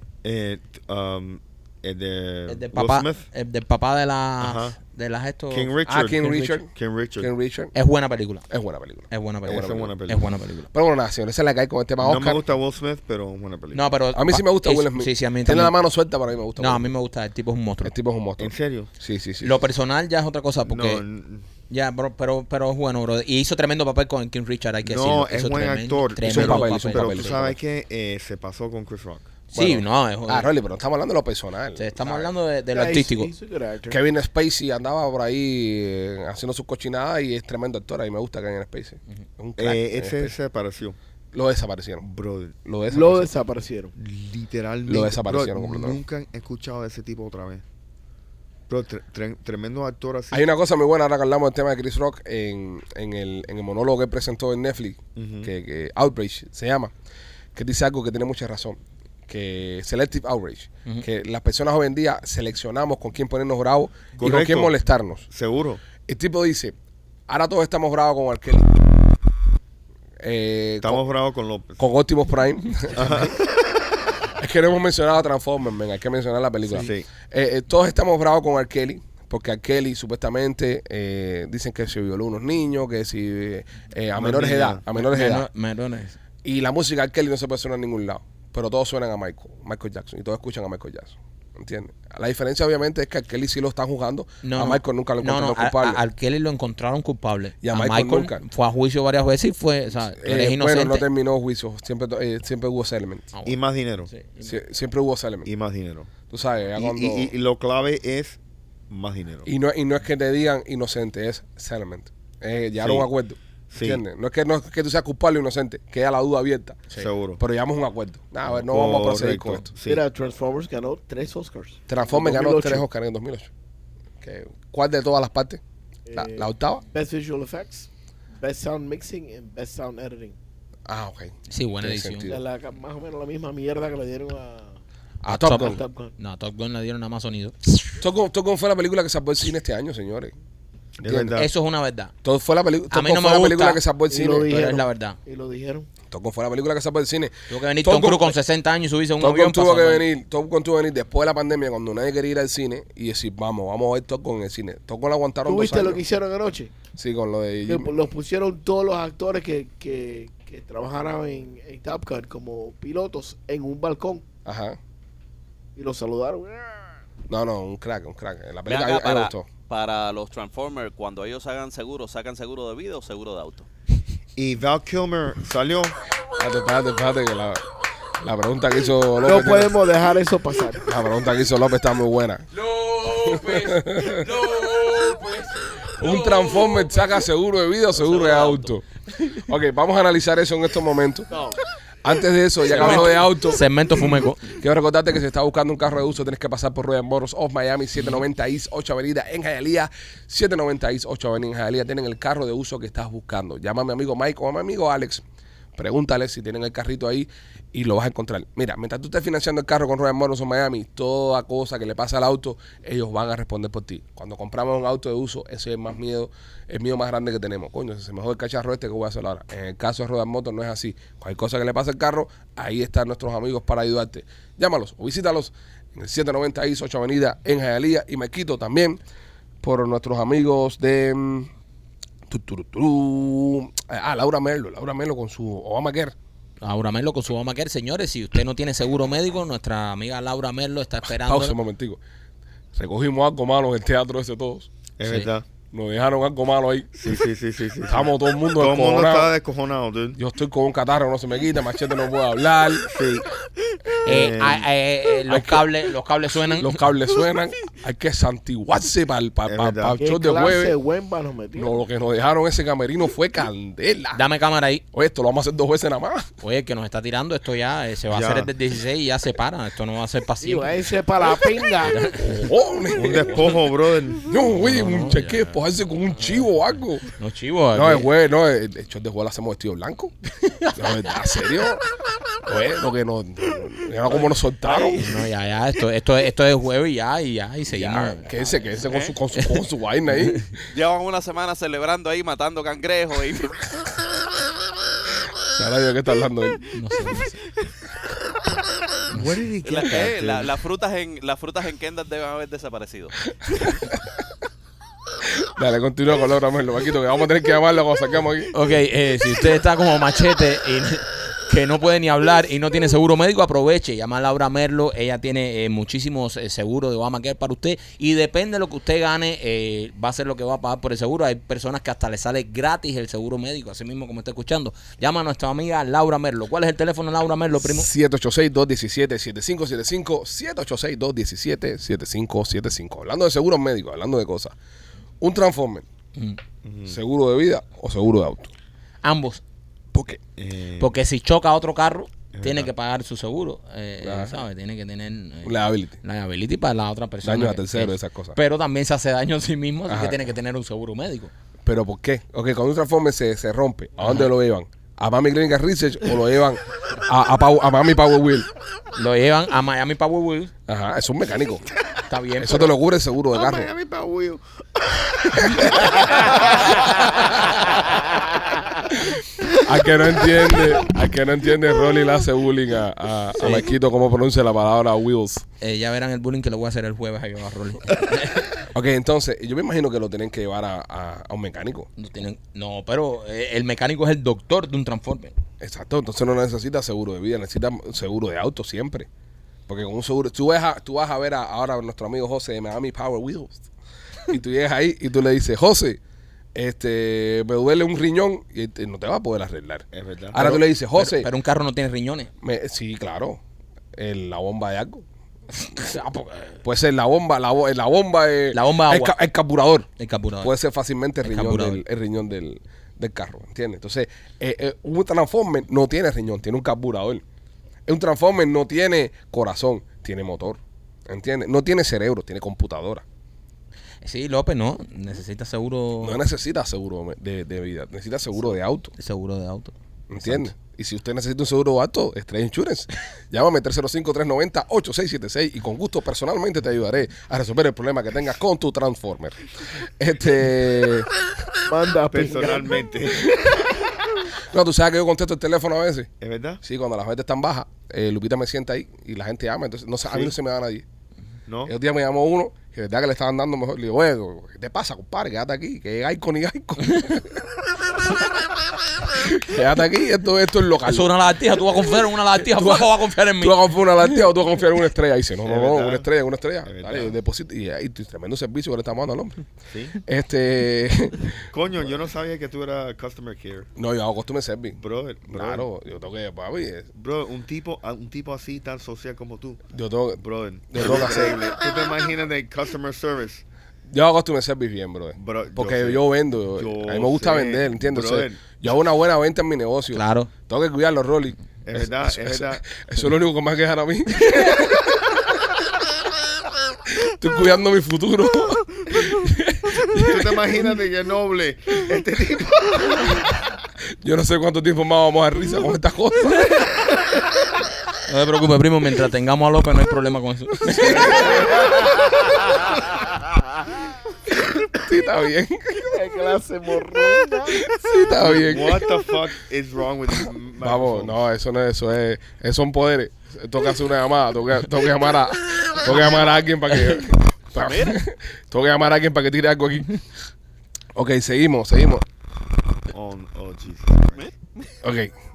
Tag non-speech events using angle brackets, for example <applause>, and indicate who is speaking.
Speaker 1: Eh, t- um, el de,
Speaker 2: el del
Speaker 1: Will
Speaker 2: papá,
Speaker 1: Smith.
Speaker 2: el del papá de la
Speaker 1: Ajá.
Speaker 2: de las Ah, estos.
Speaker 1: Ah, King Richard.
Speaker 3: King Richard.
Speaker 1: King Richard.
Speaker 3: King Richard.
Speaker 2: Es buena película.
Speaker 3: Es buena película.
Speaker 2: Es buena película.
Speaker 1: Esa es buena película.
Speaker 2: Es buena película.
Speaker 3: Pero bueno, nada, señores, esa es la que hay con el tema Oscar.
Speaker 1: No me gusta Will Smith, pero buena película.
Speaker 2: No, pero
Speaker 3: A mí sí me gusta
Speaker 2: es-
Speaker 3: Will Smith.
Speaker 2: Ah, Sí, sí, a mí
Speaker 3: Tiene
Speaker 2: también.
Speaker 3: la mano suelta, pero a mí me gusta.
Speaker 2: No, a
Speaker 3: Will
Speaker 2: mí
Speaker 3: Smith.
Speaker 2: me gusta. El tipo es un monstruo.
Speaker 3: El tipo es un monstruo.
Speaker 1: ¿En serio?
Speaker 3: Sí, sí, sí.
Speaker 2: Lo
Speaker 3: sí.
Speaker 2: personal ya es otra cosa porque
Speaker 1: no,
Speaker 2: ya, bro, pero pero es bueno, bro. Y hizo tremendo papel con King Richard, hay que decirlo.
Speaker 1: no, es
Speaker 2: Hizo
Speaker 1: buen
Speaker 2: tremendo-
Speaker 1: actor.
Speaker 3: Hizo
Speaker 2: tremendo
Speaker 3: un papel,
Speaker 2: papel.
Speaker 3: hizo un
Speaker 1: pero
Speaker 3: papel.
Speaker 1: tú sabes que eh, se pasó con Chris Rock.
Speaker 2: Sí,
Speaker 3: Bueno.
Speaker 2: no, es
Speaker 3: Ah, Rolly, pero no estamos hablando de lo personal.
Speaker 2: Sí, estamos
Speaker 3: ¿sabes?
Speaker 2: hablando de, de lo
Speaker 4: Yeah, he's-
Speaker 2: artístico.
Speaker 4: he's a good actor.
Speaker 3: Kevin Spacey andaba por ahí eh, haciendo sus cochinadas y es tremendo actor. A mí me gusta Kevin Spacey. Es un crack.
Speaker 1: Eh,
Speaker 3: Kevin
Speaker 1: ese
Speaker 3: Spacey.
Speaker 1: se desapareció.
Speaker 3: Lo desaparecieron.
Speaker 1: Brother.
Speaker 3: Lo
Speaker 4: Lo
Speaker 3: desaparecieron.
Speaker 4: desaparecieron.
Speaker 1: Literalmente.
Speaker 3: Lo desaparecieron
Speaker 1: Bro,
Speaker 3: completamente.
Speaker 1: Nunca he escuchado de ese tipo otra vez. Bro, tre- tre- tremendo actor así.
Speaker 3: Hay una cosa muy buena ahora que hablamos del tema de Chris Rock en, en el, en el monólogo que él presentó en Netflix,
Speaker 1: Ujú.
Speaker 3: que, que Outrage se llama, que dice algo que tiene mucha razón, que Selective Outrage,
Speaker 2: Ujú.
Speaker 3: que las personas hoy en día seleccionamos con quién ponernos bravos y con
Speaker 1: Correcto.
Speaker 3: quién molestarnos.
Speaker 1: Seguro.
Speaker 3: El tipo dice, ahora todos estamos bravos con Arkeli. Eh,
Speaker 1: Estamos bravos con López.
Speaker 3: con Optimus Prime. <laughs> es que no hemos mencionado a Transformers, men, hay que mencionar la película.
Speaker 1: Sí. Sí.
Speaker 3: Eh, eh, todos estamos bravos con R. Kelly, porque R. Kelly supuestamente eh, dicen que se violó unos niños, que si eh, eh, a
Speaker 1: Unos
Speaker 3: menores de
Speaker 1: niños.
Speaker 3: edad, a menores de edad.
Speaker 2: Menores.
Speaker 3: Y la música de R. Kelly no se puede sonar en ningún lado, pero todos suenan a Michael, Michael Jackson, y todos escuchan a Michael Jackson. ¿Entiendes? La diferencia obviamente es que a R. Kelly sí lo están juzgando,
Speaker 2: No,
Speaker 3: a
Speaker 2: no.
Speaker 3: Michael nunca lo
Speaker 2: no,
Speaker 3: encontraron
Speaker 2: no,
Speaker 3: culpable.
Speaker 2: A, a- al Kelly lo encontraron culpable.
Speaker 3: Y a
Speaker 2: a,
Speaker 3: Michael nunca.
Speaker 2: Michael, fue a juicio varias veces y fue, o sea,
Speaker 3: Eh,
Speaker 2: él es inocente.
Speaker 3: bueno, no terminó juicio, siempre, to- eh, siempre hubo settlement.
Speaker 2: Ah, bueno.
Speaker 1: Y más dinero.
Speaker 2: Sí.
Speaker 3: Sie- siempre hubo settlement.
Speaker 1: Y más dinero.
Speaker 3: Tú sabes, ya
Speaker 1: Y,
Speaker 3: cuando-
Speaker 1: y- y lo clave es más dinero.
Speaker 3: Y no, y no es que te digan inocente, es settlement. Eh, llegar a
Speaker 1: Sí.
Speaker 3: un acuerdo.
Speaker 1: Sí.
Speaker 3: ¿Entiendes? No es, que, no es que tú seas culpable o inocente, queda la duda abierta.
Speaker 1: Seguro.
Speaker 3: Pero llegamos a un acuerdo. Nah, a ver, no vamos a proceder con
Speaker 1: Correcto.
Speaker 3: esto.
Speaker 1: Sí.
Speaker 4: Mira, Transformers ganó tres Oscars.
Speaker 3: Transformers
Speaker 4: En
Speaker 3: ganó
Speaker 4: 2008.
Speaker 3: tres Oscars en 2008. Que- ¿Cuál de todas las partes? La,
Speaker 4: Eh,
Speaker 3: la octava?
Speaker 4: Best Visual Effects, Best Sound Mixing y Best Sound Editing.
Speaker 3: Ah, ok.
Speaker 2: Sí, buena
Speaker 3: Tiene
Speaker 2: edición.
Speaker 3: sentido.
Speaker 4: Es la- más o menos la misma mierda que le dieron a,
Speaker 3: A Top,
Speaker 2: Top
Speaker 3: Gun.
Speaker 4: a Top Gun.
Speaker 2: No, Top Gun le dieron nada más sonido.
Speaker 3: Top Gun. Top Gun fue la película que salvó el cine este año, señores.
Speaker 1: Es verdad.
Speaker 2: Eso es una verdad.
Speaker 3: Todo fue la, peli- Top
Speaker 2: mí
Speaker 3: Gun fue
Speaker 2: no me
Speaker 3: la
Speaker 2: gusta.
Speaker 3: película que salvó el
Speaker 4: Y
Speaker 3: cine.
Speaker 4: lo
Speaker 2: Pero
Speaker 4: dijeron.
Speaker 2: es la verdad.
Speaker 4: Y lo dijeron.
Speaker 3: Top Gun fue la película que salvó el cine.
Speaker 2: Tuvo que venir
Speaker 3: Top
Speaker 2: Tom Cruise
Speaker 3: Gun-
Speaker 2: con 60 años y subirse a un
Speaker 3: Top Gun
Speaker 2: avión. para
Speaker 3: eh, tuvo que
Speaker 2: salvar.
Speaker 3: venir, Top Gun tuvo que venir después de la pandemia cuando nadie quería ir al cine y decir, vamos, vamos a ver Top Gun en el cine. Top Gun lo aguantaron
Speaker 4: ¿Tú
Speaker 3: dos
Speaker 4: viste
Speaker 3: años.
Speaker 4: lo que hicieron anoche?
Speaker 3: Sí, con lo de
Speaker 4: Que
Speaker 3: Jimmy.
Speaker 4: los pusieron todos los actores que, que, que trabajaran en, en Top Gun como pilotos en un balcón
Speaker 3: Ajá.
Speaker 4: y los saludaron.
Speaker 3: No, no, un crack, un crack. La
Speaker 5: Ven
Speaker 3: película a
Speaker 5: acá,
Speaker 3: mí- a mí me
Speaker 5: para,
Speaker 3: gustó.
Speaker 5: para los Transformers, cuando ellos hagan seguro, ¿sacan seguro de vida o seguro de auto?
Speaker 1: Y Val Kilmer salió.
Speaker 3: Espérate, espérate, espérate, que la, la pregunta que hizo López.
Speaker 4: No podemos dejar eso pasar.
Speaker 3: La pregunta que hizo López está muy buena. <laughs> Un Transformer saca seguro de vida o seguro de auto. Ok, vamos a analizar eso en estos momentos. Antes de eso, ya que hablo de auto.
Speaker 2: Segmento Fumeco.
Speaker 3: Quiero recordarte que si estás buscando un carro de uso, tienes que pasar por Royal Motors of Miami, 790 East 8 Avenida en Hialeah. 790 East 8 Avenida en Hialeah. Tienen el carro de uso que estás buscando. Llama a mi amigo Mike o a mi amigo Alex. Pregúntale si tienen el carrito ahí y lo vas a encontrar. Mira, mientras tú estés financiando el carro con Royal Motors of Miami, toda cosa que le pasa al auto, ellos van a responder por ti. Cuando compramos un auto de uso, ese es más miedo, el miedo más grande que tenemos. Coño, si se me jode el cacharro este, ¿qué voy a hacer ahora? En el caso de Royal Motors no es así. Cualquier cosa que le pase al carro, ahí están nuestros amigos para ayudarte. Llámalos o visítalos en el 790 East 8 Avenida en Jayalía y me quito también por nuestros amigos de... mm, tu, tu, tu, tu. Ah, Laura Merlo, Laura Merlo con su Obamacare.
Speaker 2: Laura Merlo con su mamá que señores. Si usted no tiene seguro médico, nuestra amiga Laura Merlo está esperando.
Speaker 3: Pausa un momentico. Recogimos algo malo en el teatro ese todos.
Speaker 1: Es
Speaker 2: Sí.
Speaker 1: verdad.
Speaker 3: Nos dejaron algo malo ahí.
Speaker 1: Sí, sí, sí, sí. sí.
Speaker 3: Estamos todo el mundo
Speaker 1: Todo el mundo
Speaker 3: encojonado.
Speaker 1: está descojonado, dude.
Speaker 3: Yo estoy con un catarro, no se me quita, machete no puedo hablar,
Speaker 1: Sí.
Speaker 2: Eh,
Speaker 1: Eh,
Speaker 2: ah, eh, eh, los, cables, los cables suenan.
Speaker 3: los cables suenan, hay que santiguarse para el pa,
Speaker 1: Es
Speaker 3: pa-
Speaker 1: verdad.
Speaker 3: pa el
Speaker 1: ¿Qué
Speaker 3: show de
Speaker 4: clase de
Speaker 3: jueves.
Speaker 4: Wemba nos metieron?
Speaker 3: No, lo que nos dejaron ese camerino fue candela.
Speaker 2: Dame cámara ahí.
Speaker 3: Oye, esto lo vamos a hacer dos veces nada más.
Speaker 2: Oye, el que nos está tirando, esto ya eh, se va
Speaker 1: Ya.
Speaker 2: a hacer desde el 16 y ya se para. Esto no va a ser pasivo.
Speaker 4: Digo,
Speaker 3: eh.
Speaker 4: ese para la
Speaker 3: <laughs>
Speaker 4: pinga.
Speaker 1: Un
Speaker 3: Cojones.
Speaker 1: despojo, brother.
Speaker 3: No, oye, un cheque despojarse con un chivo o algo.
Speaker 2: No, chivo.
Speaker 3: No,
Speaker 2: eh,
Speaker 3: el juez, no, el el short de juez lo hacemos vestido blanco. <laughs> La verdad, serio. Oye, lo que nos. Mira cómo nos soltaron.
Speaker 2: no, ya, ya. Esto, esto, esto es jueves y ya, y ya, y seguimos.
Speaker 3: Ya, quédense, quédense con su, con su, con su vaina ahí.
Speaker 5: Llevan una semana celebrando ahí, matando cangrejos.
Speaker 3: <laughs>
Speaker 5: Y...
Speaker 3: Ahora yo que está hablando él.
Speaker 2: No sé, no sé.
Speaker 1: Where did he get
Speaker 5: La-
Speaker 1: that,
Speaker 5: eh, la-
Speaker 1: dude?
Speaker 5: las frutas en las frutas en Kendall deben haber desaparecido.
Speaker 3: Dale, continúa con Laura Merlo, Paquito, que vamos a tener que llamarlo cuando saquemos aquí.
Speaker 2: Ok, eh, si usted está como machete y que no puede ni hablar y no tiene seguro médico, aproveche, llama a Laura Merlo, ella tiene eh, muchísimos eh, seguros de Obamacare para usted y depende de lo que usted gane, eh, va a ser lo que va a pagar por el seguro. Hay personas que hasta le sale gratis el seguro médico, así mismo como está escuchando. Llama a nuestra amiga Laura Merlo. ¿Cuál es el teléfono de Laura Merlo, primo?
Speaker 3: 786-217-7575. 786-217-7575. Hablando de seguros médicos, hablando de cosas. Un transformer. Seguro de vida o seguro de auto.
Speaker 2: Ambos.
Speaker 3: ¿Por qué?
Speaker 1: Eh,
Speaker 2: Porque si choca otro carro,
Speaker 1: Es
Speaker 2: tiene
Speaker 1: verdad.
Speaker 2: que pagar su seguro, eh,
Speaker 3: Claro.
Speaker 2: ¿sabes? Tiene que tener... eh,
Speaker 3: Liability.
Speaker 2: la liability para la otra persona.
Speaker 3: Daños a
Speaker 2: que-
Speaker 3: terceros,
Speaker 2: que-
Speaker 3: esas cosas.
Speaker 2: Pero también se hace daño a sí mismo, así
Speaker 3: Ajá.
Speaker 2: que tiene que tener un seguro médico.
Speaker 3: ¿Pero por qué? Ok, cuando un transformer se, se rompe, ¿a dónde lo llevan? ¿A Mami Clinical Research o lo llevan a, a, Pau- a Mami Power Wheel?
Speaker 2: Lo llevan a Miami Power Wheels,
Speaker 3: Ajá, es un mecánico.
Speaker 2: está bien.
Speaker 3: Eso te lo cubre el seguro
Speaker 4: Oh
Speaker 3: de carro.
Speaker 1: Miami pa' Will.
Speaker 3: Al que no entiende, al que no entiende, Rolly le hace bullying a, a, a Marquito cómo pronuncia la palabra wheels.
Speaker 2: Eh, ya verán el bullying que le voy a hacer el jueves a Yoga Rolly.
Speaker 3: Ok, entonces, yo me imagino que lo tienen que llevar a, a- a un mecánico.
Speaker 2: <laughs> no, tienen- no, pero eh, el mecánico es el doctor de un transformer.
Speaker 3: Exacto, entonces no necesita seguro de vida, necesita un seguro de auto siempre. Porque con un seguro, tú vas a, tú vas a ver a- ahora a nuestro amigo José de Miami Power Wheels. Y tú llegas ahí y tú le dices, José, este, me duele un riñón y te- no te va a poder arreglar.
Speaker 1: Es verdad.
Speaker 3: Ahora tú le dices, José,
Speaker 2: Pero, pero un carro no tiene riñones.
Speaker 3: me- sí, claro, el- la bomba de algo. <laughs>
Speaker 2: Ah, porque-
Speaker 3: Puede ser la bomba, la, bo- la bomba de,
Speaker 2: La bomba de
Speaker 3: el,
Speaker 2: agua.
Speaker 3: ca- el carburador.
Speaker 2: El carburador.
Speaker 3: Puede ser fácilmente el,
Speaker 2: El
Speaker 3: riñón,
Speaker 2: carburador.
Speaker 3: del, el riñón del, del carro, ¿entiendes? Entonces, eh, eh, un transformer no tiene riñón, tiene un carburador. Un transformer no tiene corazón, tiene motor, ¿entiendes? No tiene cerebro, tiene computadora.
Speaker 2: sí, López, no. Necesita seguro
Speaker 3: No necesita seguro de, de vida, necesita seguro de auto,
Speaker 2: seguro de auto.
Speaker 3: ¿entiendes? Y si usted necesita un seguro de auto, Stray Insurance, <laughs> llámame 305-390-8676 y con gusto personalmente te ayudaré a resolver el problema que tengas con tu transformer. <laughs>
Speaker 1: <laughs>
Speaker 3: Este...
Speaker 4: Manda a pingar.
Speaker 1: Personalmente.
Speaker 3: No, tú sabes que yo contesto el teléfono a veces.
Speaker 1: ¿Es verdad?
Speaker 3: Sí, cuando las ventas están bajas, eh, Lupita me sienta ahí y la gente llama. Entonces, no, sé, a mí
Speaker 1: Sí.
Speaker 3: no se me da nadie.
Speaker 1: No.
Speaker 3: El otro día me llamó uno que de verdad que le estaban dando mejor. Le digo, bueno, ¿qué te pasa, compadre? Quédate aquí, que es Icon y
Speaker 1: <laughs>
Speaker 3: Icon. <laughs> Quédate aquí, esto, esto es local.
Speaker 2: Eso es una lagartija. Tú vas a confiar en una lagartija. Tú vas a confiar en mí.
Speaker 3: <laughs> Tú vas a confiar en una latina o tú vas a confiar en una estrella. Y dice, no,
Speaker 1: Es
Speaker 3: no, no,
Speaker 1: verdad.
Speaker 3: una estrella, una estrella.
Speaker 1: Es
Speaker 3: Dale,
Speaker 1: verdad.
Speaker 3: deposita. Y ahí, tremendo servicio que le estamos dando al hombre.
Speaker 1: Sí.
Speaker 3: Este. <laughs>
Speaker 1: Coño, yo no sabía que tú eras customer care.
Speaker 3: no, yo hago costumbre service.
Speaker 1: Brother, brother.
Speaker 3: Claro, yo tengo que, papi, eh,
Speaker 1: Bro, un tipo, un tipo así tan social como tú.
Speaker 3: yo tengo que.
Speaker 1: Brother.
Speaker 3: Yo tengo que hacer-
Speaker 1: ¿Tú te imaginas de customer service?
Speaker 3: Yo hago customer service bien, brother.
Speaker 1: Bro, yo
Speaker 3: Porque yo,
Speaker 1: sé.
Speaker 3: vendo.
Speaker 1: Yo
Speaker 3: a mí me gusta
Speaker 1: sé,
Speaker 3: vender, ¿entiendes? O sea,
Speaker 1: brother.
Speaker 3: yo hago una buena venta en mi negocio.
Speaker 2: Claro.
Speaker 3: Tengo que cuidar los rolling.
Speaker 1: Es verdad, es
Speaker 3: eso-
Speaker 1: verdad.
Speaker 3: Eso es lo único que me va a quejar a mí. <laughs> Estoy cuidando mi futuro. <laughs>
Speaker 1: ¿Tú te imaginas de que noble este tipo?
Speaker 3: Yo no sé cuánto tiempo más vamos a dar risa con estas cosas.
Speaker 2: No te preocupes, primo. Mientras tengamos a López, no hay problema con eso.
Speaker 3: Sí, está bien.
Speaker 4: Qué clase morrona.
Speaker 3: Sí, está bien.
Speaker 1: What the fuck is wrong with you?
Speaker 3: Vamos, no, eso no es eso. Es, esos son poderes. Tengo que hacer una llamada. Tengo que, tengo que llamar, a, tengo que llamar a alguien para que. para- <laughs> tengo que llamar a alguien para que tire algo aquí. Ok, seguimos, seguimos.
Speaker 1: Oh, oh, Jesus. Christ.
Speaker 3: Ok.